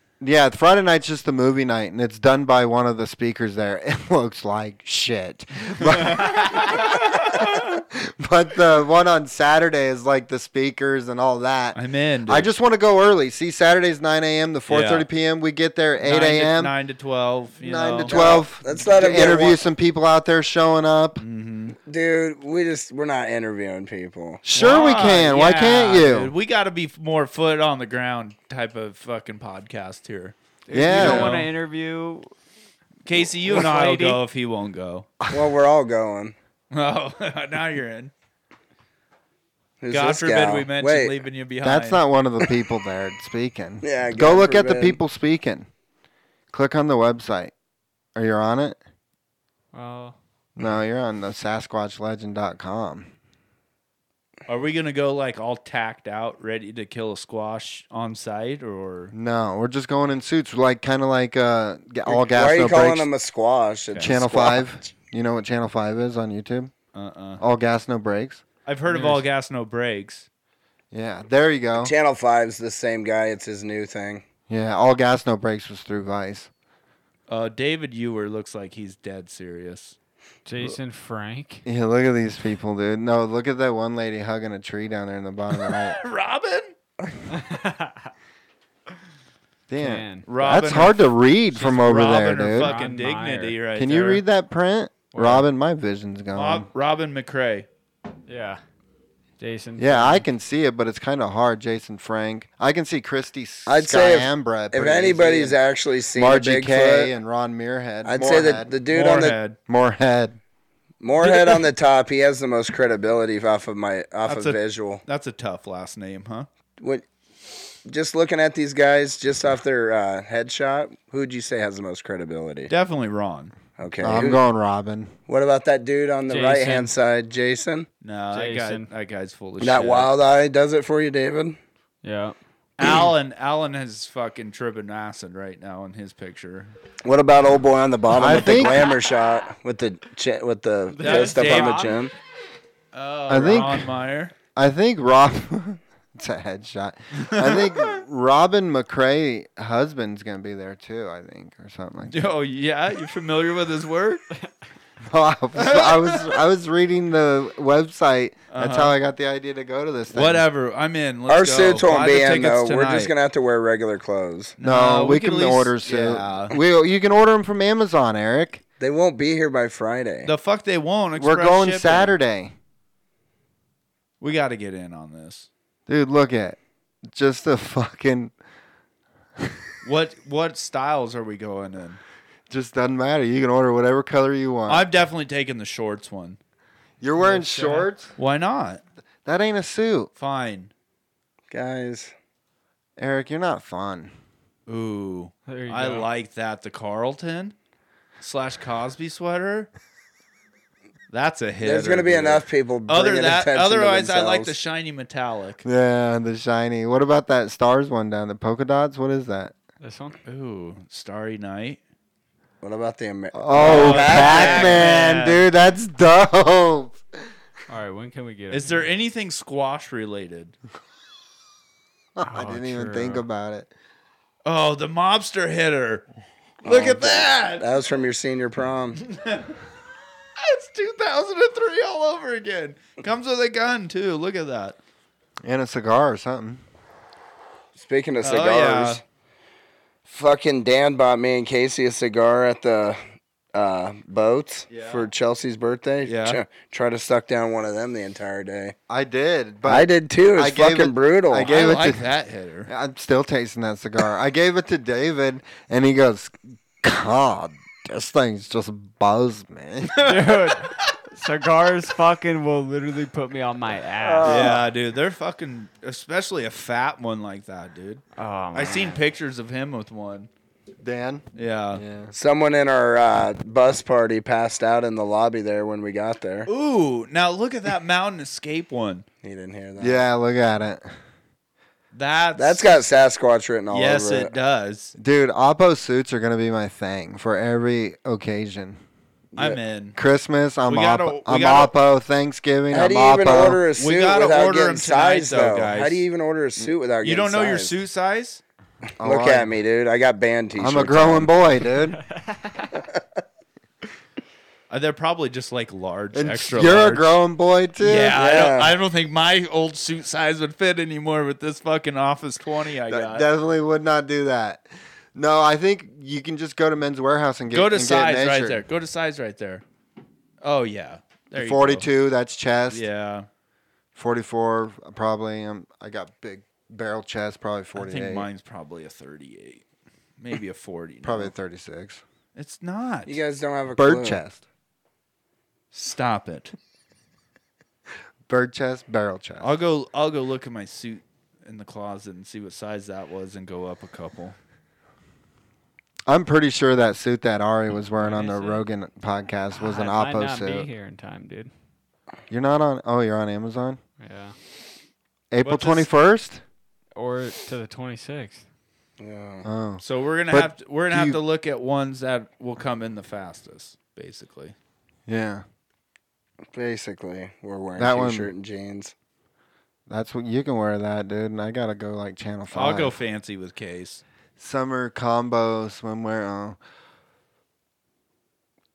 Yeah, Friday night's just the movie night, and it's done by one of the speakers there. It looks like shit. But, but the one on Saturday is like the speakers and all that. I'm in. I dude. just want to go early. See, Saturday's 9 a.m. to 4:30 Yeah. p.m. We get there 8 Nine to- a.m. 9, Nine to twelve. You know. to 12. let's let to him get interview one- some people out there showing up. Mm. Dude, we just we're not interviewing people. Sure, we Why? can. Why Yeah, can't you? dude. we got to be f- more foot on the ground type of fucking podcast here. You don't yeah. wanna- want to interview. Casey, you and I will Lady. go if he won't go. Well, we're all going. Oh, now you're in. Who's God this forbid gal? we mention Wait, leaving you behind. That's not one of the people there speaking. Yeah, Go God look at the forbid. people speaking. Click on the website. Are you on it? Well, No, Mm. you're on the SasquatchLegend.com. Are we gonna go like all tacked out, ready to kill a squash on site, or No, we're just going in suits, We're like kind of like uh, g- all Why are gas you no calling breaks. him a squash? It's Channel squash. Five. You know what Channel Five is on YouTube? uh uh All gas no breaks. I've heard of all gas no breaks. Yeah, there you go. Channel Five's the same guy. It's his new thing. Yeah, all gas no breaks was through Vice. Uh, David Ewer looks like he's dead serious. Jason Frank. Yeah, look at these people, dude. No, look at that one lady hugging a tree down there in the bottom right. Robin, Damn, Man. that's Robin hard to read from over Robin there, or dude. fucking Ron dignity, Meyer. right? Can you there. read that print, Robin? My vision's gone. Bob, Robin McRae. Yeah. Jason. yeah, I can see it, but it's kind of hard. Jason Frank, I can see Christy I'd say if- Skyambra. If anybody's actually seen a Margie Bigfoot, K and Ron Muirhead, I'd say that Moorhead. the dude on Moorhead. the Moorhead. the Moorhead on the top, he has the most credibility off of my off That's of a- visual. That's a tough last name, huh? What? Just looking at these guys, just off their uh, headshot, who'd you say has the most credibility? Definitely Ron. Okay. I'm who- going Robin. What about that dude on the Jason. right hand side, Jason? No, that guy, Jason. that guy's full of That shit. wild eye does it for you, David. Yeah. Alan, Alan is fucking tripping acid right now in his picture. What about old boy on the bottom I with think- the glamour shot with the chi- with the That's fist up on the David. chin? Oh, Uh, I think- Ron Meyer. I think Rob. it's a headshot. I think Robin McRae husband's gonna be there too. I think or something like that. Oh yeah, you familiar with his work? I was I was, I was reading the website. That's how I got the idea to go to this. Thing. Uh-huh. Whatever, I'm in. Let's Our go. suits won't Buy be the in tickets though. We're tonight. just gonna have to wear regular clothes. No, No, we, we can, can at least- order suit. yeah. We you can order them from Amazon, Eric. They won't be here by Friday. The fuck they won't. We're Express going shipping. Saturday, We got to get in on this. dude. Look at just the fucking. What what styles are we going in? Just doesn't matter. You can order whatever color you want. I've definitely taken the shorts one. You're wearing shorts. Why not? That ain't a suit, Fine. Guys, Eric. You're not fun. Ooh, There you I go. like that. The Carlton slash Cosby sweater. That's a hit. there's gonna be enough people. Other bringing that, attention to otherwise, I like the themselves. shiny metallic. Yeah, the shiny. What about that stars one down the polka dots? What is that? This one. Ooh, Starry Night. what about the Amer- Oh, Pac Pac-Man. Man, dude, that's dope. All right. When can we get it? Is there anything squash related? I Oh, didn't even think true. about it. Oh, the mobster hitter. Look Oh, at that. That was from your senior prom. That's 2003 all over again. Comes with a gun too. Look at that. And a cigar or something. Speaking of Oh, cigars, yeah. fucking Dan bought me and Casey a cigar at the uh, boats Yeah. for Chelsea's birthday. Yeah. Try, try to suck down one of them the entire day. I did, but I did too. I It's gave fucking it- brutal. I gave I it like to- that hitter. I'm still tasting that cigar. I gave it to David, and he goes, "God, this thing's just buzz, man." Dude, cigars fucking will literally put me on my Uh, ass. Yeah, dude. They're fucking especially a fat one like that, dude. Oh, I man. seen pictures of him with one. Dan. Yeah. Someone in our uh, bus party passed out in the lobby there when we got there. Ooh, now look at that mountain escape one. He didn't hear that. Yeah, look at it, That's That's got Sasquatch written all Yes, over it does. dude. Oppo suits are gonna be my thing for every occasion. I'm in. Christmas, I'm We gotta- Oppo. we I'm gotta- Oppo. Thanksgiving, How I'm do you even Oppo. order a suit gotta without order getting 'em tonight, size though, though? guys. How do you even order a suit without getting You don't know your sized? suit size? A Look lot. at me, dude. I got band t-shirts. I'm a growing on. boy, dude. Uh, They're probably just like large, And extra. you're large. a growing boy too. Yeah, I, don't, Yeah. I don't think my old suit size would fit anymore with this fucking Office 20 I That- got. definitely would not do that. No, I think you can just go to Men's Warehouse and get Go to and get size an A right shirt. there. Go to size right there. Oh yeah, there you go. 42, that's chest. Yeah, 44, probably. Um, I got big barrel chest, probably I think 48. mine's probably a 38, maybe a 40. now. probably 36. it's not. You guys don't have a Bird clue. chest. Stop it. Bird chest, barrel chest. I'll go. I'll go look at my suit in the closet and see what size that was and go up a couple. I'm pretty sure that suit that Ari was wearing on the Is it? Rogan podcast was an I might Oppo not be suit. here in time, dude. You're not on. Oh, you're on Amazon? Yeah. April What's this- 21st? Or to the 26th. Yeah. Oh. So we're gonna But have to, we're gonna do have you- to look at ones that will come in the fastest, basically. Yeah. Basically, we're wearing That one- t-shirt and jeans. That's what you can wear that, dude. And I got to go like Channel 5. I'll go fancy with case. summer combo swimwear. Oh.